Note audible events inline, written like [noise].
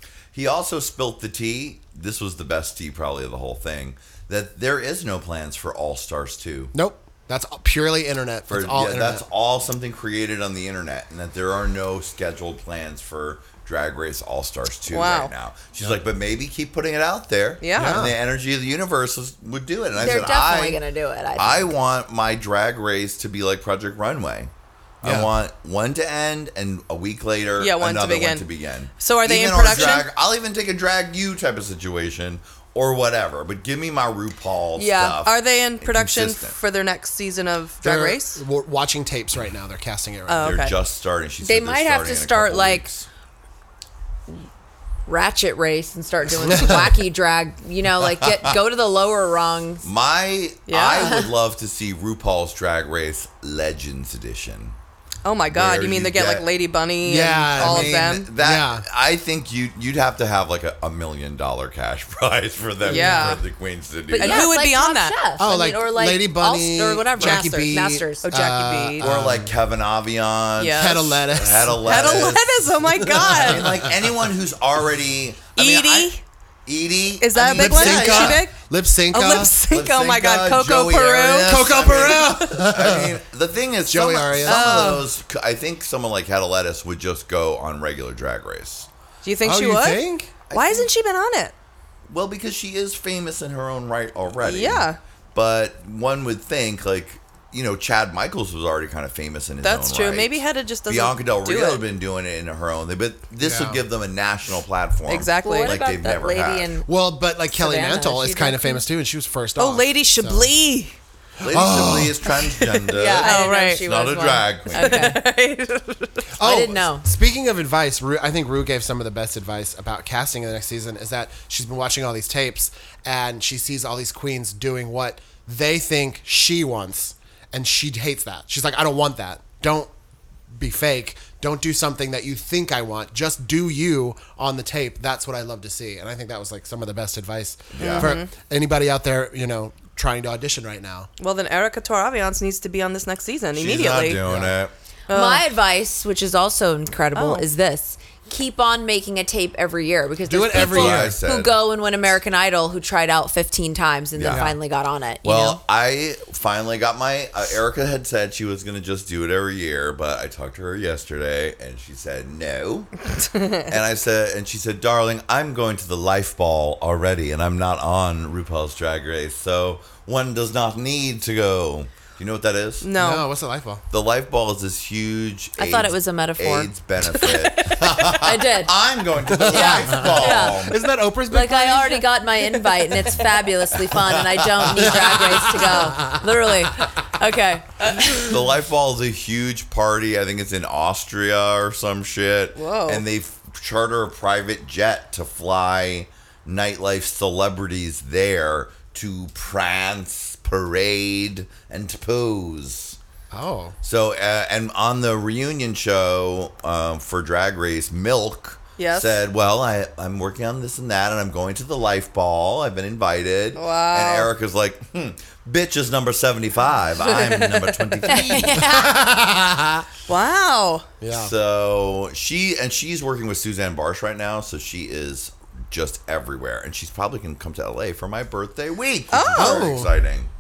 He also spilt the tea. This was the best tea, probably, of the whole thing. That there is no plans for All Stars 2. Nope, that's purely internet. For, it's all yeah, internet. That's all something created on the internet, and that there are no scheduled plans for Drag Race All Stars 2 Wow. right now. She's like, but maybe keep putting it out there. Yeah. And the energy of the universe is, would do it. And I They're said, definitely I, gonna do it. I, I think. want my drag race to be like Project Runway. I Yeah. want one to end and a week later Yeah, one to another one begin. to begin. So are they in or production? Drag, I'll even take a drag you type of situation or whatever, but give me my RuPaul yeah. stuff. Are they in and production consistent. for their next season of Drag They're Race? w- watching tapes right now. They're casting it right Oh, now. They're okay. just starting. She they said they're might have starting to in a start couple like weeks. ratchet race and start [laughs] doing some wacky drag. You know, like get go to the lower [laughs] rungs. my Yeah. I would love to see RuPaul's Drag Race Legends edition. Oh my God! Where You mean you they get, get- like Lady Bunny Yeah, and all I mean, of them? That Yeah. I think you you'd have to have like a, a million dollar cash [laughs] prize for them Yeah. for the queens to do. But that. And yeah, who it's would like be on Top that? Chef. Oh, I mean, like, or like Lady Bunny, All- or whatever. Jackie Masters, B. Masters. uh, oh, Jackie B. or like Kevin Avion, Yeah. Head of lettuce. head of Head lettuce, of lettuce. Oh my I mean, God! like anyone who's already I mean, Edie. I- Edie Is that a big one? Is yeah, she yeah. big? Lip sync. Oh, lip sync. Oh my God! Lipsinka, Coco Joey Peru. Arias. Coco I Peru. I mean, the thing is, Joey some, Arias. some Oh. of those, I think someone like Head of Lettuce would just go on regular Drag Race. Do you think Oh, she you would? think? Why hasn't she been on it? Well, because she is famous in her own right already. Yeah. But one would think, like, you know, Chad Michaels was already kind of famous in his That's own true. right. Maybe Hedda just doesn't Bianca Del do Rio it. had been doing it in her own thing, but this Yeah. will give them a national platform. Exactly. Well, what like about they've that never lady had. in Well, but like Kelly Savannah, Mantle she is kind did- of famous too, and she was first. Oh, off, Lady so- Chablis. Lady Sibley [laughs] is transgender. Yeah, I Oh, didn't know right. she It's not was a one. drag queen. Okay. Oh, didn't know. Speaking of advice, Rue, I think Rue gave some of the best advice about casting in the next season is that she's been watching all these tapes and she sees all these queens doing what they think she wants, and she hates that. She's like, I don't want that. Don't be fake. Don't do something that you think I want. Just do you on the tape. That's what I love to see. And I think that was like some of the best advice for Mm-hmm. anybody out there, you know, trying to audition right now. Well, then Erica Torraviance needs to be on this next season She's not immediately. doing it. My advice, which is also incredible, Oh. is this. Keep on making a tape every year because Do there's it every people year. I said. who go and win American Idol who tried out 15 times and then Yeah. finally got on it. You Well, know? I finally got my. Uh, Erica had said she was going to just do it every year, but I talked to her yesterday and she said [laughs] no. and I said, and she said, darling, I'm going to the life ball already and I'm not on RuPaul's Drag Race. So one does not need to go. Do you know what that is? No. No, what's the life ball? The life ball is this huge. I thought it was a metaphor. AIDS benefit. I [laughs] did. I'm [laughs] going to the life ball. Isn't that Oprah's big Like I already got my invite and it's fabulously fun and I don't need Drag Race to go. Literally. Okay. The Life Ball is a huge party. I think it's in Austria or some shit. Whoa. And they f- charter a private jet to fly nightlife celebrities there to prance, parade, and to pose. Oh. So, uh, and on the reunion show um, for Drag Race, Milk Yes. said, Well, I, I'm working on this and that, and I'm going to the Life Ball. I've been invited. Wow. And Erica's like, hmm, Bitch is number 75. [laughs] I'm number 23. Wow. Yeah. So she and she's working with Suzanne Barsh right now, so she is just everywhere, and she's probably gonna come to LA for my birthday week. Which oh, is very Oh. exciting!